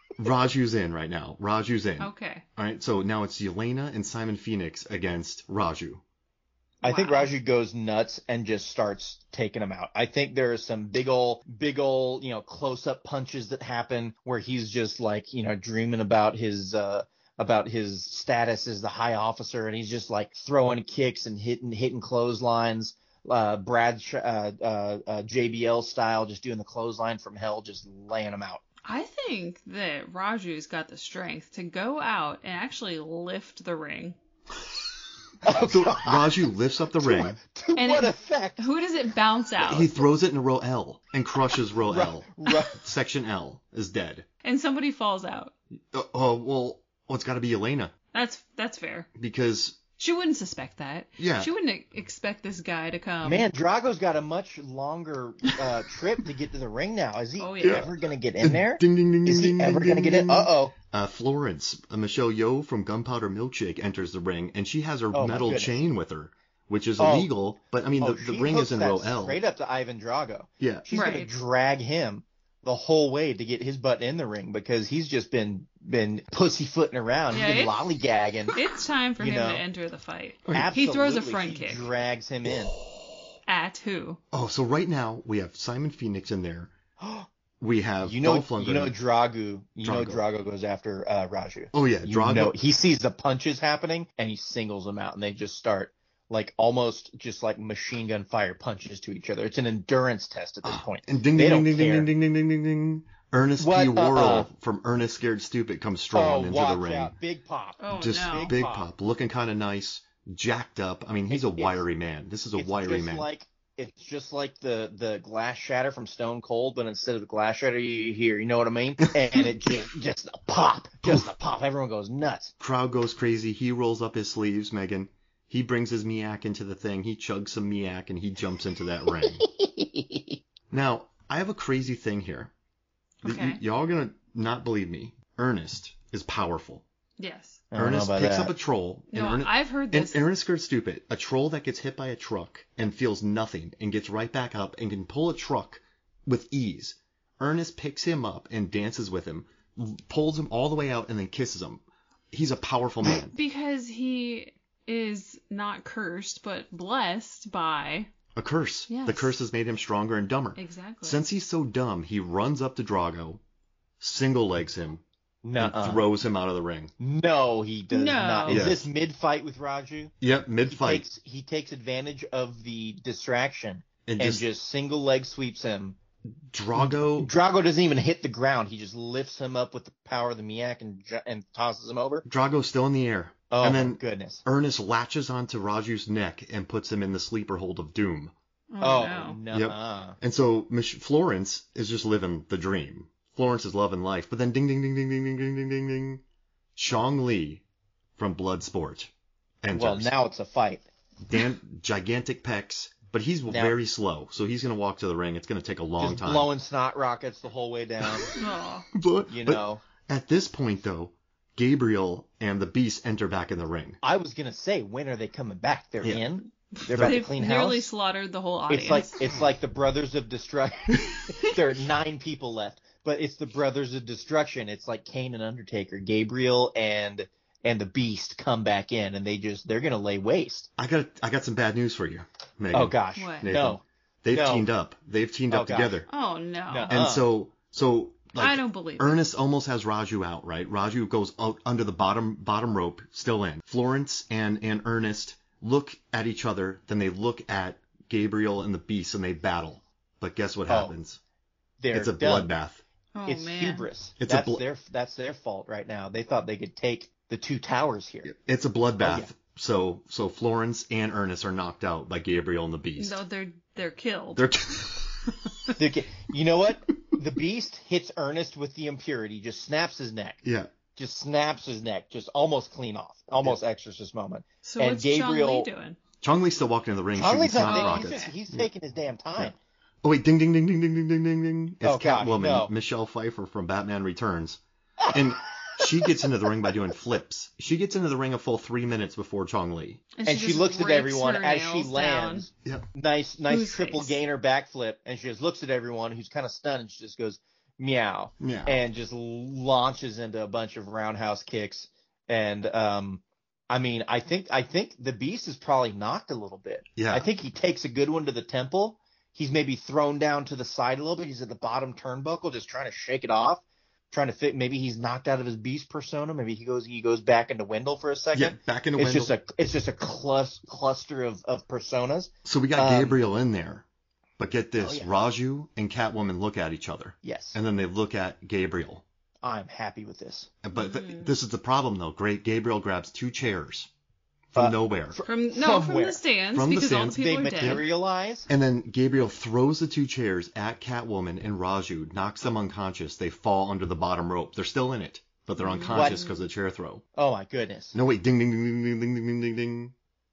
Raju's in right now. Raju's in. Okay. All right. So now it's Elena and Simon Phoenix against Raju. I think Wow. Raju goes nuts and just starts taking him out. I think there are some big ol' big ol' you know, close up punches that happen where he's just like, you know, dreaming about his, uh, about his status as the high officer and he's just like throwing kicks and hitting, hitting clotheslines, uh, Brad, uh, uh, uh, JBL style, just doing the clothesline from hell, just laying him out. I think that Raju's got the strength to go out and actually lift the ring. So Raju lifts up the ring. To And what it- effect? Who does it bounce out? He throws it in row L and crushes row L. Ra- Section L is dead. And somebody falls out. Uh, oh well, well, it's got to be Elena That's that's fair. because She wouldn't suspect that. Yeah. She wouldn't e- expect this guy to come. Man, Drago's got a much longer uh, trip to get to the ring now. Is he Oh, yeah. ever gonna get in there? Ding, ding, ding, Is ding, he ding, ever ding, gonna ding, get in? ding. Uh oh. uh, Florence uh, Michelle Yeoh from Gunpowder Milkshake enters the ring and she has her Oh, my metal goodness. chain with her, which is Oh. illegal. But I mean, oh, the, the she ring is hooks in that row L. Straight up to Ivan Drago. Yeah. She's gonna Right. drag him the whole way to get his butt in the ring because he's just been been pussyfooting around. Yeah, he's been it's- lollygagging. It's time for You him know. to enter the fight. Absolutely, He throws a front she kick Drags him in. at who? Oh, so right now we have Simon Phoenix in there. We have You know, Dolph Lundgren. you know Drago. You know Drago. Drago goes after uh, Raju. oh yeah, you Drago. know he sees the punches happening and he singles them out and they just start like almost just like machine gun fire punches to each other it's an endurance test at this point Ah, and ding ding They don't ding ding ding care. ding ding ding ding ding. Ernest What P. the- Worrell uh. from Ernest Scared Stupid comes oh strolling into watch the ring. out big pop Oh just no. big Pop. pop, looking kind of nice, jacked up. I mean, he's It- a it's- wiry man. This is a it's wiry just man. like it's just like the the glass shatter from stone cold but instead of the glass shatter you hear you know what i mean and it just just a pop just a pop everyone goes nuts Crowd goes crazy. He rolls up his sleeves, Megan. He brings his miak into the thing. He chugs some miak and he jumps into that ring. Now, I have a crazy thing here. Y- Okay. y'all gonna not believe me. Ernest is powerful. Yes. I don't know Ernest about picks that. up a troll. No, Ernest, I've heard and this. Ernest goes stupid. A troll that gets hit by a truck and feels nothing and gets right back up and can pull a truck with ease. Ernest picks him up and dances with him, pulls him all the way out, and then kisses him. He's a powerful man. Because he is not cursed, but blessed by A curse. The Yes. curse has made him stronger and dumber. exactly. Since he's so dumb, he runs up to Drago, single legs him, and no uh-uh. throws him out of the ring. no he does No. not is Yes. this mid fight with raju Yep, mid He fight. takes, he takes advantage of the distraction And and, just- Oh. just, single leg sweeps him. Drago Drago doesn't even hit the ground. He just lifts him up with the power of the Miak and ju- and tosses him over. Drago's still in the air. Oh and my then goodness. Ernest latches onto Raju's neck and puts him in the sleeper hold of doom. oh, Oh, no. no. And so Mich- Florence is just living the dream. Florence is loving life. But then ding ding ding ding ding ding ding ding ding ding. Chong Li from Bloodsport enters. Well, now it's a fight. Dan- gigantic pecs, but he's very slow, so he's gonna walk to the ring. It's gonna take a long just time. blowing snot rockets the whole way down. Oh. But- You but know. at this point though, Gabriel and the Beast enter back in the ring. I was gonna say, when are they coming back? They're Yeah. in. They're about to They've clean nearly house. slaughtered the whole audience. It's like it's like the Brothers of Destruction. there are nine people left, but it's the Brothers of Destruction. It's like Kane and Undertaker, Gabriel and and the Beast come back in, and they just they're gonna lay waste. I got I got some bad news for you, Megan. Oh gosh, What? Nathan. no, They've no. teamed up. They've teamed Oh, up gosh. together. oh no. No. And Uh. so, so like, I don't believe it. Ernest almost has Raju out, right? Raju goes out under the bottom bottom rope, still in. Florence and and Ernest look at each other, then they look at Gabriel and the Beast, and they battle. But guess what Oh, happens? they're it's a done. bloodbath. Oh It's man. hubris. It's a that's blo- their that's their fault right now. They thought they could take the two towers here. It's a bloodbath. Oh, yeah. So so Florence and Ernest are knocked out by Gabriel and the Beast. No, they're they're killed. They're The ki- you know what? The beast hits Ernest with the impurity, just snaps his neck, yeah. just snaps his neck, just almost clean off, almost exorcist moment. so and what's Chong Gabriel- Li doing? Chong Lee's still walking in the ring shooting Conley's snot not thinking, rockets. he's, just, he's taking his damn time. Oh wait, ding ding ding ding ding ding ding ding ding. It's Oh, gosh, Catwoman, no. Michelle Pfeiffer from Batman Returns, and she gets into the ring by doing flips. She gets into the ring a full three minutes before Chong Li. And she just looks at rakes everyone her as she nails down. lands. Yep. Nice, nice Who's triple face? gainer backflip, and she just looks at everyone who's kind of stunned, and she just goes meow, Meow. and just launches into a bunch of roundhouse kicks. And um, I mean, I think I think the beast is probably knocked a little bit. Yeah. I think he takes a good one to the temple. He's maybe thrown down to the side a little bit. He's at the bottom turnbuckle, just trying to shake it off, trying to fit. Maybe he's knocked out of his beast persona. Maybe he goes he goes back into Wendell for a second. Yeah, back into It's Wendell. just a it's just a clus, cluster of, of personas. So we got um, Gabriel in there, but get this: Oh, yeah. Raju and Catwoman look at each other, Yes, and then they look at Gabriel. I'm happy with this. But th- Mm. this is the problem, though. Great Gabriel grabs two chairs from Uh, nowhere, From no, From from, where? the stands From the because stands, all the They people are dead. materialize. and then Gabriel throws the two chairs at Catwoman and Raju, knocks them unconscious. They fall under the bottom rope. They're still in it, but they're unconscious because of the chair throw. Oh my goodness. No, wait, ding, ding, ding, ding, ding, ding, ding, ding, ding.